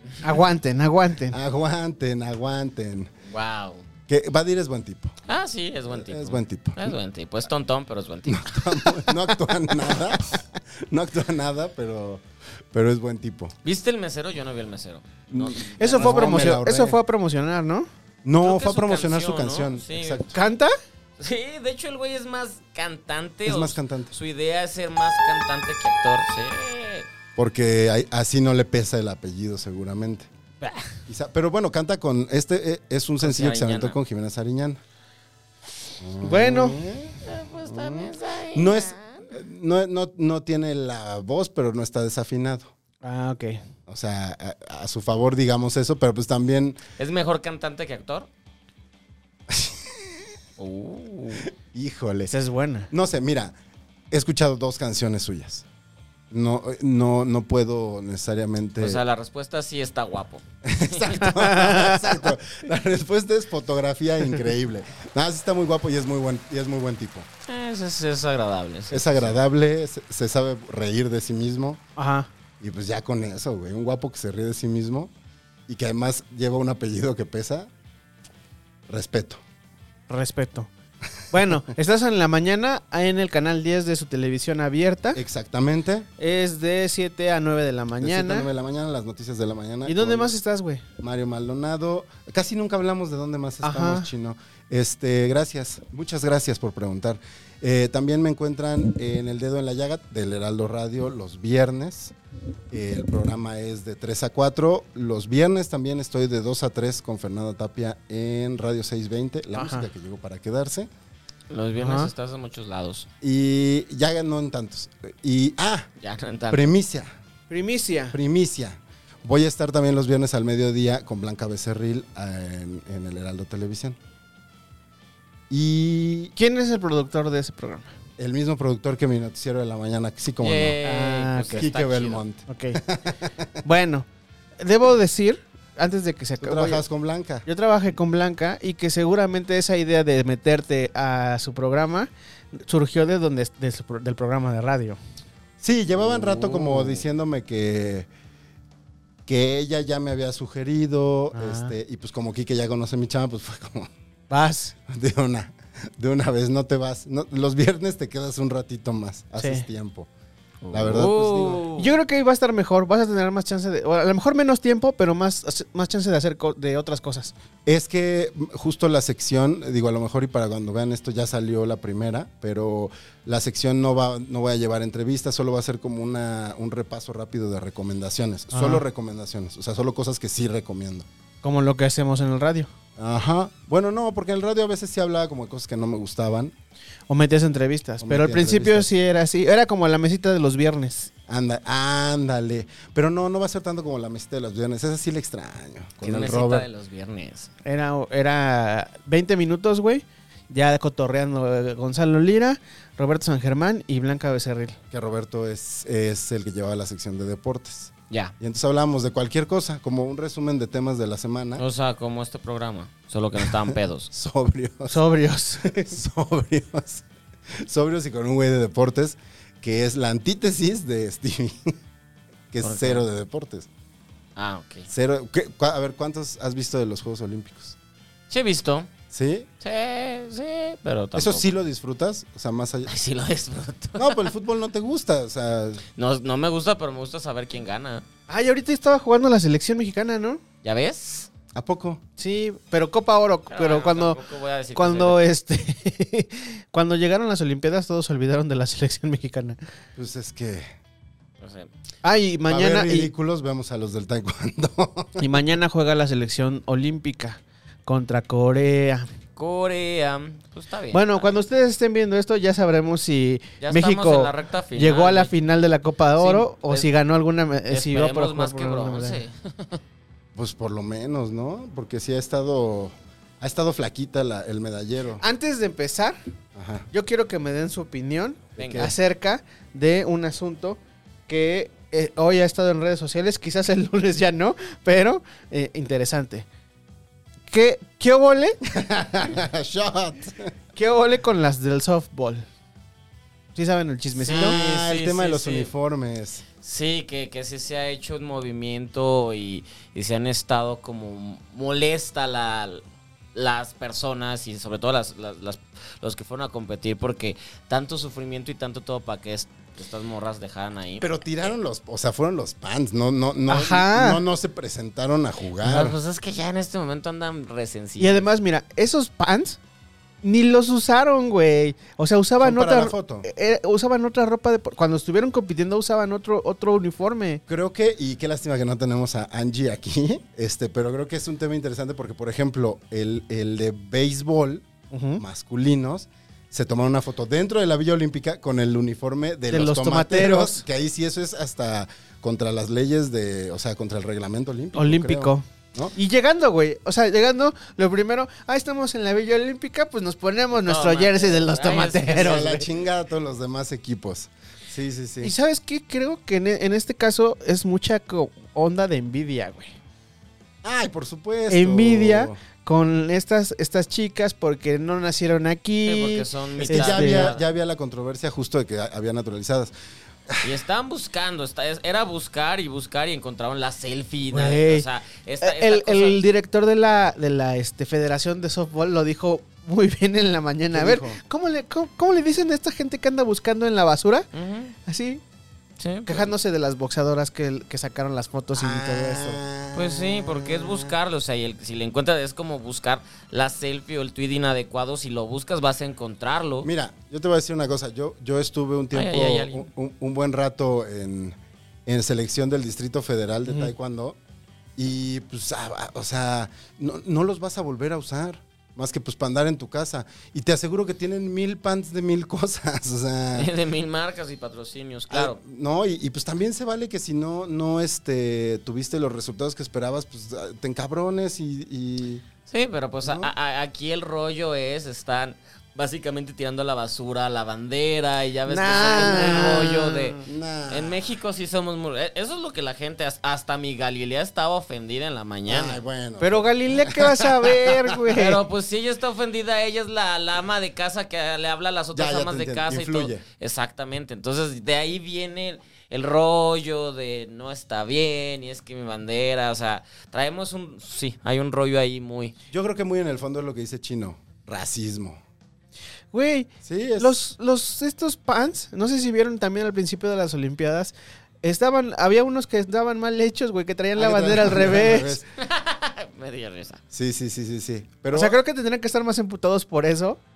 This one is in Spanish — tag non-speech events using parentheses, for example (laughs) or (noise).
aguanten, aguanten. Ah, Aguanten, aguanten. Wow. Que Badir es buen tipo. Ah, sí, es buen tipo. Es buen tipo. Es buen tipo. Es tontón, pero es buen tipo. No actúa nada. No actúa nada, pero, pero es buen tipo. ¿Viste el mesero? Yo no vi el mesero. No. Eso fue, a No, me la promocio- ahorré. eso fue a promocionar, ¿no? Creo No, que fue a su promocionar su canción, canción. ¿no? Sí. Exacto. ¿Canta? Sí, de hecho el güey es más cantante. Es o más su- cantante. Su idea es ser más cantante que actor. Sí. Porque ahí- así no le pesa el apellido, seguramente. Bah. Quizá- pero bueno, canta con. Este eh, es un sencillo que se aventó Sariñana. con Jimena Sariñana. Mm. Bueno, No es. No, no, no tiene la voz, pero no está desafinado. ah, ok. O sea, a, a su favor digamos eso, pero pues también. ¿Es mejor cantante que actor? Uh. Híjole. Esa es buena. No sé, mira, he escuchado dos canciones suyas. No, no, no puedo necesariamente. O sea, la respuesta sí está guapo. exacto, (laughs) exacto. La respuesta es fotografía increíble. Nada, sí está muy guapo y es muy buen, y es muy buen tipo. Es, es, es agradable. sí. Es agradable, se, se sabe reír de sí mismo. Ajá. Y pues ya con eso, güey. Un guapo que se ríe de sí mismo y que además lleva un apellido que pesa. Respeto. Respeto. Bueno, (laughs) estás en la mañana en el canal 10 de su televisión abierta. Exactamente. Es de 7 a 9 de la De siete a nueve mañana. de la mañana, las noticias de la mañana. ¿Y dónde con más estás, güey? Mario Maldonado. Casi nunca hablamos de dónde más estamos, Ajá. chino. Este, gracias. Muchas gracias por preguntar. Eh, también me encuentran en El Dedo en la Llaga del Heraldo Radio los viernes. Eh, el programa es de 3 a 4. Los viernes también estoy de 2 a 3 con Fernanda Tapia en Radio 620, la Ajá. música que llegó para quedarse. Los viernes Ajá. estás en muchos lados. Y ya ganó en tantos. Y, ah, Ya no entra. primicia, Primicia. primicia. Voy a estar también los viernes al mediodía con Blanca Becerril eh, en, en el Heraldo Televisión. Y ¿Quién es el productor de ese programa? el mismo productor que mi noticiero de la mañana, sí como Yay, pues Ah, no, está Quique chido. Belmont. Ok. (laughs) bueno, debo decir, antes de que se Tú acabe. trabajas con Blanca. Yo trabajé con Blanca y que seguramente esa idea de meterte a su programa surgió de donde de su pro- del programa de radio. Sí, llevaban rato como diciéndome que que ella ya me había sugerido, Ah. este, y pues como Quique ya conoce mi chama, pues fue como (laughs) Vas. de una de una vez no te vas. No, los viernes te quedas un ratito más, haces Sí. tiempo. La verdad pues digo, Uh. Yo creo que ahí va a estar mejor, vas a tener más chance de o a lo mejor menos tiempo, pero más más chance de hacer co- de otras cosas. Es que mm, justo la sección, digo, a lo mejor y para cuando vean esto ya salió la primera, pero la sección no va, no voy a llevar entrevistas, solo va a ser como una, un repaso rápido de recomendaciones. Ajá. Solo recomendaciones, o sea, solo cosas que sí recomiendo. Como lo que hacemos en el radio. Ajá. Bueno, no, porque en el radio a veces sí hablaba como de cosas que no me gustaban. O metías entrevistas. O pero al metía principio entrevistas. sí era así. Era como la mesita de los viernes. Anda, ándale. Pero no, no va a ser tanto como la mesita de los viernes. Esa sí le extraño. Con Tiene el una cita de Robert. los viernes. Era, era 20 minutos, güey. Ya cotorreando eh, Gonzalo Lira, Roberto San Germán y Blanca Becerril. Que Roberto es, es el que llevaba la sección de deportes. Ya. Y entonces hablábamos de cualquier cosa, como un resumen de temas de la semana. Ah. O sea, como este programa, solo que no (laughs) estaban pedos. Sobrios. Sobrios. (laughs) (laughs) sobrios. Sobrios y con un güey de deportes que es la antítesis de Stevie. (laughs) Que es ¿Por qué? cero de deportes. Ah, ok. Cero. ¿qué? Cu- A ver, ¿cuántos has visto de los Juegos Olímpicos? Sí he visto. ¿Sí? Sí, sí, pero tampoco. ¿Eso sí lo disfrutas? O sea, más (laughs) allá. Ay, sí lo disfruto. No, pero el fútbol no te gusta. O sea, No, no me gusta, pero me gusta saber quién gana. Ay, ahorita estaba jugando la selección mexicana, ¿no? ¿Ya ves? ¿a poco? Sí, pero Copa Oro. Pero, Ah, bueno, cuando, tampoco voy a decir que cuando soy este, (laughs) cuando llegaron las Olimpiadas, todos se olvidaron de la (laughs) selección mexicana. Pues es que. de- no sé. Ay, y Mañana. mañana y, ridículos, vemos a los del taekwondo. (laughs) y mañana juega la selección olímpica contra Corea. Corea. Pues está bien. Bueno, está cuando ustedes estén viendo esto, ya sabremos si bien. Ya estamos en México la recta final, llegó a la güey. final de la Copa de Sí, Oro o es- si ganó alguna. eh, si iba Esperemos por jugar más por que alguna medalla. bronce. Pues por lo menos, ¿no? Porque sí ha estado. Ha estado flaquita la- el medallero. Antes de empezar, Ajá. yo quiero que me den su opinión Venga. acerca de un asunto que eh, hoy ha estado en redes sociales, quizás el (laughs) lunes ya no, pero eh, interesante. ¿Qué, qué ole? (laughs) Shot. ¿Qué ole con las del softball? ¿Sí saben el chismecito? Sí. Ah, el tema sí, de los sí. uniformes. Sí, que, que sí se ha hecho un movimiento y, y se han estado como molesta la, las personas y sobre todo las, las- las- los que fueron a competir porque tanto sufrimiento y tanto todo para que es- estas morras dejaran ahí. Pero tiraron los, o sea, fueron los pants, no, no, no, Ajá. no, no se presentaron a Ah, jugar. pues es que ya en este momento andan resencillos. Y además, mira, esos pants ni los usaron, güey. O sea, usaban Son para otra la foto. eh, eh, usaban otra ropa de por- cuando estuvieron compitiendo usaban otro otro uniforme. Creo que, y qué lástima que no tenemos a Angie aquí, (laughs) este, pero creo que es un tema interesante porque, por ejemplo, el, el de béisbol masculinos se tomaron una foto dentro de la Villa Olímpica con el uniforme de, De los, los tomateros, tomateros. que ahí sí eso es hasta contra las leyes de, o sea, contra el reglamento olímpico. Olímpico. creo, ¿no? Y llegando, güey, o sea, llegando, lo primero, ah, estamos en la Villa Olímpica, pues nos ponemos nuestro Tomateros. jersey de los Ay, es que Pero tomateros. sí, la güey. chingada a todos los demás equipos. Sí, sí, sí. Y sabes qué, creo que en, e- en este caso es mucha co- onda de envidia, güey. Ay, por supuesto. Envidia. Con estas, estas chicas porque no nacieron aquí. Sí, porque son Es Es que mitad eh, ya Este- había, ya había la controversia justo de que ha- había naturalizadas. Y estaban buscando, esta- es- era buscar y buscar y encontraron la selfie. Güey. nadie- o sea, esta- esta Eh, el, cosa- el director de la, de la este, Federación de Softball lo dijo muy bien en la mañana. ¿Qué A ver, dijo? ¿cómo le, cómo, cómo le dicen a esta gente que anda buscando en la basura? Ujú, Así, sí, pues- quejándose de las boxeadoras que, que sacaron las fotos y Ah. todo eso. Pues sí, porque es buscarlo. O sea, y el- si le encuentras, es como buscar la selfie o el tweet inadecuado. Si lo buscas, vas a encontrarlo. (laughs) Mira, yo te voy a decir una cosa. Yo, yo estuve un tiempo, Oh. ay, ay, alguien. un, un buen rato en, en selección del Distrito Federal de Taekwondo. Y pues, ah, ah, o sea, no, no los vas a volver a usar. Más que pues para andar en tu casa. Y te aseguro que tienen mil pants de mil (laughs) cosas. O sea, De mil marcas y patrocinios, (laughs) claro. Ay, no, y, y, pues también se vale que si no, no este, tuviste los resultados que esperabas, pues ah, te encabrones y. y- Sí, pero pues a- ¿No? a- aquí el rollo es, están básicamente tirando a la basura, la bandera, y ya ves Nah. que es un rollo de... Nah. En México sí somos muy... eh, Eso es lo que la gente... has- Hasta mi Galilea estaba ofendida en la mañana. Ay, bueno. Pero Galilea, ¿qué vas (laughs) a ver, güey? (laughs) Pero pues si ella está ofendida, ella es la, la ama de casa que le habla a las otras Ya, ya te amas de entiendo. casa y Influye. todo. Exactamente. Entonces, de ahí viene el, el rollo de no está bien y es que mi bandera, o sea, traemos un sí, hay un rollo ahí muy Yo creo que muy en el fondo es lo que dice Chino: racismo. Güey, Sí, es. los, los, estos pants, no sé si vieron también al principio de las Olimpiadas, estaban, había unos que estaban mal hechos, güey, que traían la Ah, que (laughs) bandera al traen la bandera revés. me dio risa. Sí, sí, sí, sí, sí. Pero, O sea, creo que tendrían que estar más emputados por eso,